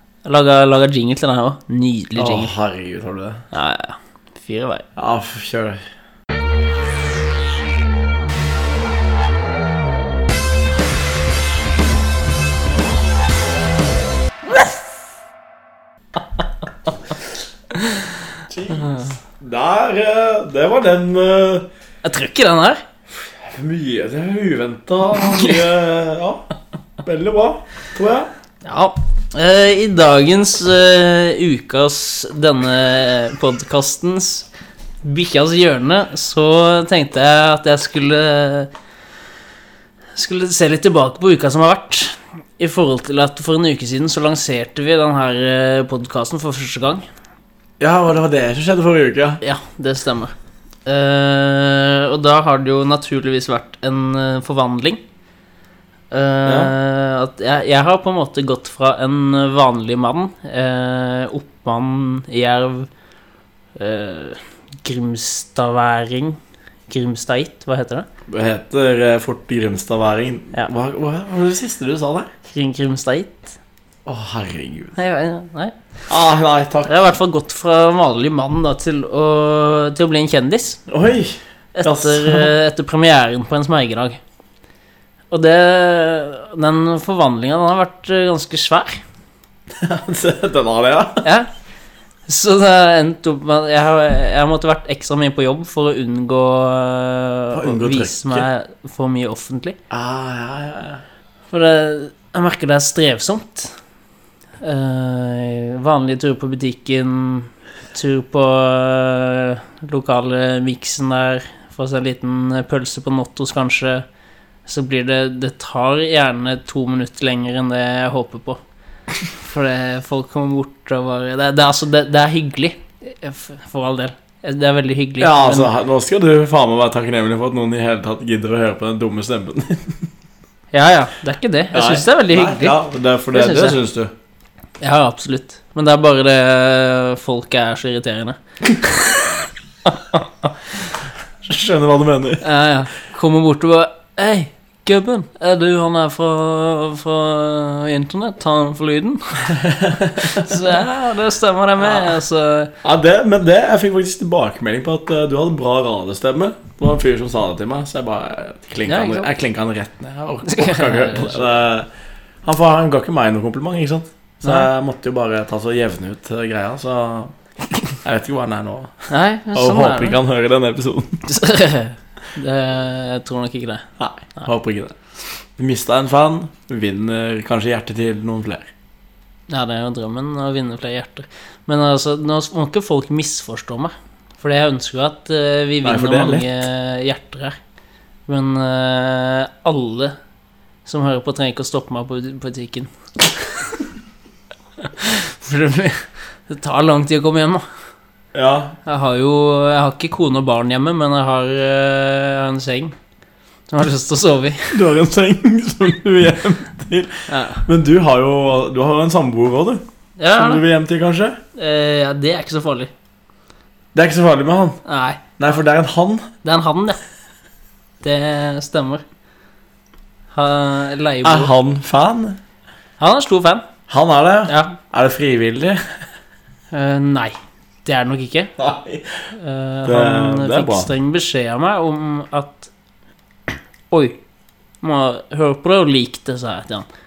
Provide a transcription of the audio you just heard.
Jeg lager, lager jingle til den her òg. Nydelig Å, jingle. herregud, har du det? Ja, ja, ja. Fire veier. Ja, f- kjør. Jeez. Der eh, Det var den eh, Jeg tror ikke den her. Mye det er uventa. Mye Ja. Veldig bra, tror jeg. Ja. eh, I dagens eh, ukas denne eh, podkastens Bikkjas hjørne så tenkte jeg at jeg skulle Skulle se litt tilbake på uka som har vært. I forhold til at For en uke siden så lanserte vi denne podkasten for første gang. Ja, og det var det som skjedde forrige uke. Ja, det stemmer. Eh, og da har det jo naturligvis vært en eh, forvandling. Eh, At jeg, jeg har på en måte gått fra en vanlig mann, eh, oppmann, jerv, eh, grimstadværing Grimstadit, hva heter det? Det heter eh, Fort Grimstadværing. Ja. Hva, hva, hva var det siste du sa der? Grim, grimstadit? Å, herregud. Nei, nei, nei. Ah, nei, takk. Jeg har i hvert fall gått fra vanlig mann da, til, å, til å bli en kjendis. Oi! etter, Jaså. eh, etter premieren på en smergedag. Og det, den forvandlinga den har vært eh, ganske svær. Den har det, ja. Ja. Så det har endt opp med at jeg, har, jeg har måttet vært ekstra mye på jobb for å unngå eh, For å unngå å vise trøkket. meg for mye offentlig. Ah, ja, ja, ja. For det, jeg merker det er strevsomt. Eh, vanlig tur på butikken, tur på eh, lokale miksen der, få seg en liten pølse på Nottos kanskje. Så blir det Det tar gjerne to minutter lenger enn det jeg håper på. For det, folk kommer bort og bare Det, det, er altså, det, det er hyggelig, eh, for for all del. Det er veldig hyggelig. ja men- altså, her- nå skal du faen meg være takknemlig for at noen i hele tatt gidder å høre på den dumme stemmen. ja, ja, det er ikke det. Jeg syns det er veldig Nei, hyggelig. Ja, det, er for det, Det syns det, jeg. syns du. Ja, absolutt. Men det er bare det eh, Folk er så irriterende. Skjønner hva du mener. Ja, ja. Kommer bort og bare Hei, gubben. Er du han er fra, fra internett? Han for lyden? så ja, det stemmer det med. Altså, Ja, det, men det, Jeg fikk faktisk tilbakemelding på at eh, du hadde en bra radiostemme. Det var en fyr som sa det til meg, så jeg bare klinka, Ja, ikke han, sant? jeg klinka han rett ned. Jeg orka ikke å høre på det. det. Han, fa- han ga ikke meg noe kompliment, ikke sant? Så Nei. jeg måtte jo bare ta så jevne ut eh, greia, så jeg vet ikke hvor han er nå. nei, Og sånn håper er ikke han hører denne episoden. det. det. Jeg tror nok ikke det. Nei, håper ikke det. Mista en fan, vinner kanskje hjertet til noen flere. Ja, det er jo drømmen å vinne flere hjerter. Men altså, nå må ikke folk misforstå meg. For jeg ønsker jo at eh, vi Nei, for vinner det er mange hjerter her. Men eh, alle som hører på, trenger ikke å stoppe meg på bu- butikken. for det, blir, det tar lang tid å komme hjem, da. Ja, Jeg har jo Jeg har ikke kone og barn hjemme, men jeg har, eh, jeg har en seng som jeg har lyst til å sove i. du har en seng som du vil hjem til. Ja, Men du har jo du har jo en samboer òg, du. ja, Som du da. vil hjem til, kanskje? Eh, ja det er ikke så farlig. Det er ikke så farlig med han. Nei. Nei, for det er en han. Det er en han, ja. Det stemmer. Ha, Er leiebo. han fan? Han er en stor fan. Han er det. Ja. Er det frivillig? Eh, nei, det er det nok ikke. Nei. Eh, Det- han det er fikk bra. streng beskjed av meg om at Oi, må høre på det og like det, sa jeg til han.